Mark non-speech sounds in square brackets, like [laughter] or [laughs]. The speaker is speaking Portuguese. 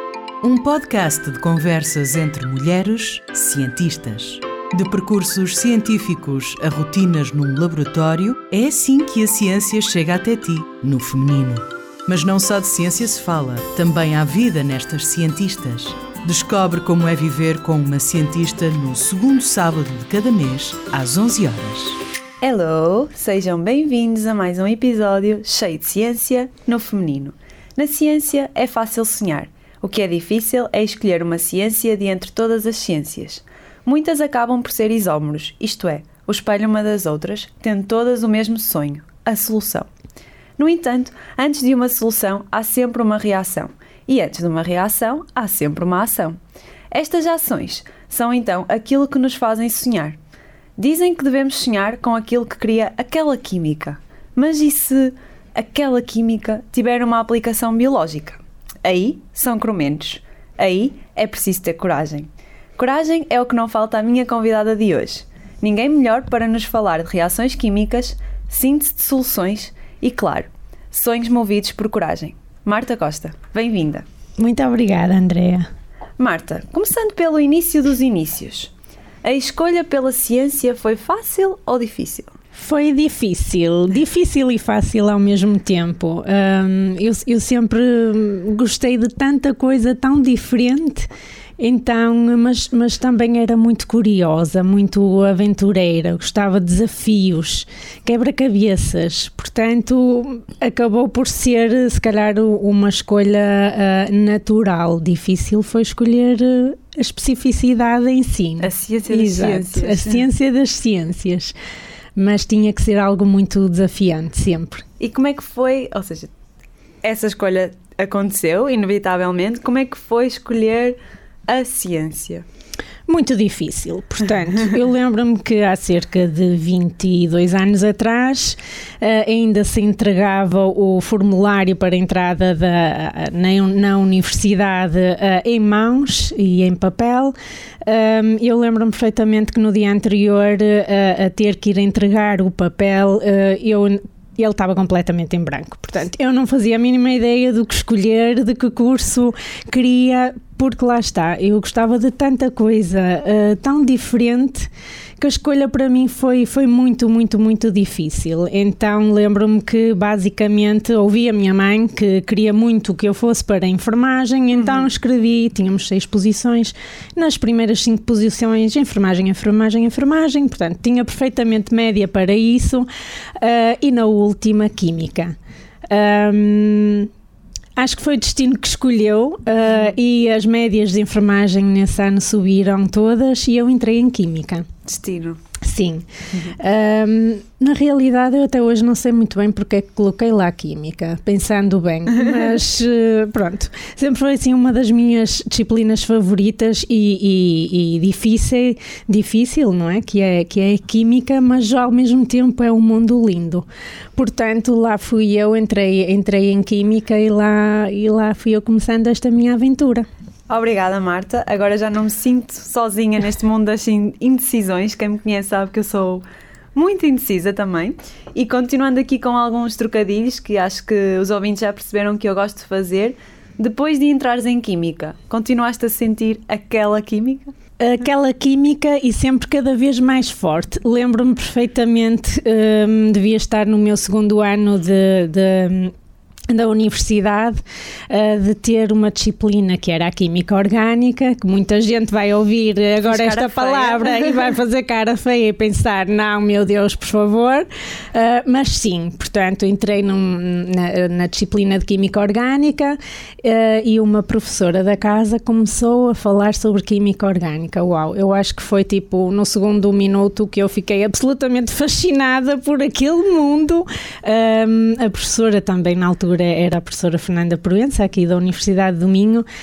Um podcast de conversas entre mulheres cientistas. De percursos científicos a rotinas num laboratório, é assim que a ciência chega até ti, no feminino. Mas não só de ciência se fala, também há vida nestas cientistas. Descobre como é viver com uma cientista no segundo sábado de cada mês, às 11 horas. Hello! Sejam bem-vindos a mais um episódio cheio de ciência no feminino. Na ciência é fácil sonhar. O que é difícil é escolher uma ciência de entre todas as ciências. Muitas acabam por ser isómeros, isto é, o espelho uma das outras, tendo todas o mesmo sonho, a solução. No entanto, antes de uma solução há sempre uma reação, e antes de uma reação há sempre uma ação. Estas ações são então aquilo que nos fazem sonhar. Dizem que devemos sonhar com aquilo que cria aquela química. Mas e se aquela química tiver uma aplicação biológica. Aí são cromentos. Aí é preciso ter coragem. Coragem é o que não falta à minha convidada de hoje. Ninguém melhor para nos falar de reações químicas, síntese de soluções e, claro, sonhos movidos por coragem. Marta Costa, bem-vinda. Muito obrigada, Andrea. Marta, começando pelo início dos inícios. A escolha pela ciência foi fácil ou difícil? Foi difícil, difícil e fácil ao mesmo tempo. Um, eu, eu sempre gostei de tanta coisa tão diferente. Então, mas, mas também era muito curiosa, muito aventureira, gostava de desafios, quebra-cabeças. Portanto, acabou por ser, se calhar, uma escolha uh, natural. Difícil foi escolher uh, a especificidade em si. A ciência das Exato, ciências. A ciência das ciências mas tinha que ser algo muito desafiante sempre. E como é que foi, ou seja, essa escolha aconteceu, inevitavelmente, como é que foi escolher a ciência? Muito difícil, portanto, [laughs] eu lembro-me que há cerca de 22 anos atrás uh, ainda se entregava o formulário para entrada da, na, na universidade uh, em mãos e em papel. Um, eu lembro-me perfeitamente que no dia anterior uh, a ter que ir entregar o papel, eu ele estava completamente em branco. Portanto, eu não fazia a mínima ideia do que escolher, de que curso queria, porque lá está, eu gostava de tanta coisa uh, tão diferente que a escolha para mim foi, foi muito, muito, muito difícil. Então lembro-me que basicamente ouvi a minha mãe que queria muito que eu fosse para a enfermagem, então uhum. escrevi, tínhamos seis posições, nas primeiras cinco posições, enfermagem, enfermagem, enfermagem, portanto tinha perfeitamente média para isso, uh, e na última, química. Um, Acho que foi o destino que escolheu uh, e as médias de enfermagem nesse ano subiram todas e eu entrei em Química. Destino. Sim. Uhum. Um, na realidade, eu até hoje não sei muito bem porque é que coloquei lá Química, pensando bem, [laughs] mas uh, pronto, sempre foi assim uma das minhas disciplinas favoritas e, e, e, difícil, difícil, não é? Que, é? que é Química, mas ao mesmo tempo é um mundo lindo. Portanto, lá fui eu, entrei, entrei em Química e lá, e lá fui eu começando esta minha aventura. Obrigada, Marta. Agora já não me sinto sozinha neste mundo das indecisões. Quem me conhece sabe que eu sou muito indecisa também. E continuando aqui com alguns trocadilhos que acho que os ouvintes já perceberam que eu gosto de fazer. Depois de entrares em Química, continuaste a sentir aquela química? aquela química e sempre cada vez mais forte. Lembro-me perfeitamente, um, devia estar no meu segundo ano de, de da universidade uh, de ter uma disciplina que era a química orgânica, que muita gente vai ouvir agora esta palavra e vai fazer cara feia e pensar, não, meu Deus, por favor. Uh, mas sim, portanto, entrei num, na, na, disciplina de química orgânica uh, e uma professora da casa começou a falar sobre química orgânica. Uau, eu acho que foi tipo no segundo minuto que eu fiquei absolutamente fascinada por aquele mundo. a professora também na altura era a professora Fernanda Proença, aqui da Universidade do Minho.